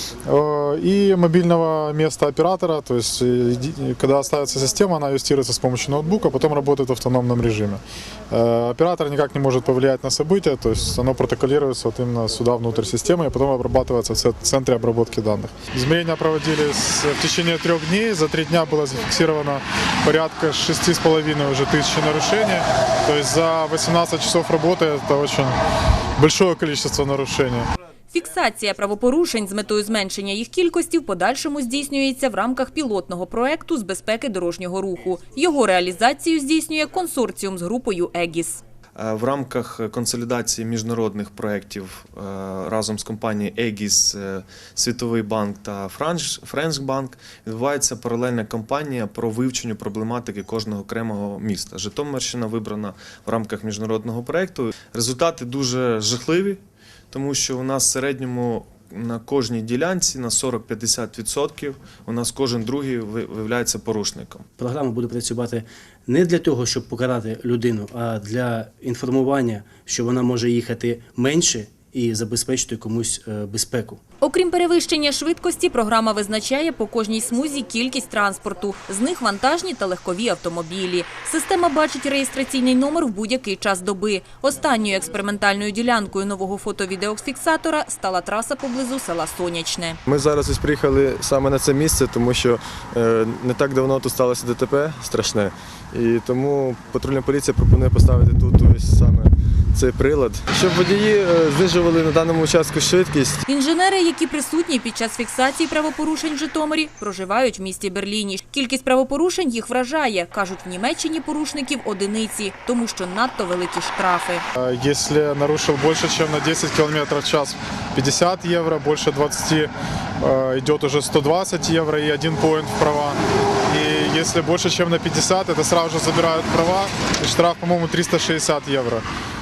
Э, и мобильного места оператора, то есть э, когда остается система, она юстируется с помощью ноутбука, потом работает в автономном режиме. Э, оператор никак не может повлиять на события, то есть оно протоколируется вот именно сюда, внутрь системы, и потом обрабатывается в центре обработки данных. Измерения проводились в течение трех дней, за три дня было зафиксировано порядка 6,5 уже тысячи нарушений, то есть за 18 часов работы это очень большое количество нарушений. Фіксація правопорушень з метою зменшення їх кількості в подальшому здійснюється в рамках пілотного проекту з безпеки дорожнього руху. Його реалізацію здійснює консорціум з групою ЕГІС. Е, В рамках консолідації міжнародних проєктів е, разом з компанією Егіс, е, Світовий банк та Франш- Френчбанк відбувається паралельна кампанія про вивчення проблематики кожного окремого міста. Житомирщина вибрана в рамках міжнародного проєкту. Результати дуже жахливі, тому що у нас в середньому на кожній ділянці на 40-50% у нас кожен другий виявляється порушником. Програма буде працювати не для того, щоб покарати людину, а для інформування, що вона може їхати менше і забезпечити комусь е, безпеку. Окрім перевищення швидкості, програма визначає по кожній смузі кількість транспорту. З них вантажні та легкові автомобілі. Система бачить реєстраційний номер в будь-який час доби. Останньою експериментальною ділянкою нового фото-відеофіксатора стала траса поблизу села Сонячне. Ми зараз ось приїхали саме на це місце, тому що е, не так давно тут сталося ДТП страшне. І тому патрульна поліція пропонує поставити тут ось саме цей прилад, щоб водії е, знижували на даному участку швидкість. Інженери, які присутні під час фіксації правопорушень в Житомирі, проживають в місті Берліні. Кількість правопорушень їх вражає. кажуть, в Німеччині порушників одиниці, тому що надто великі штрафи. Якщо нарушив більше, ніж на 10 км в час 50 євро, більше 20 йде вже 120 євро і один поінт в права. І якщо більше, ніж на 50, то сразу забирають права і штраф, по-моєму, 360 євро.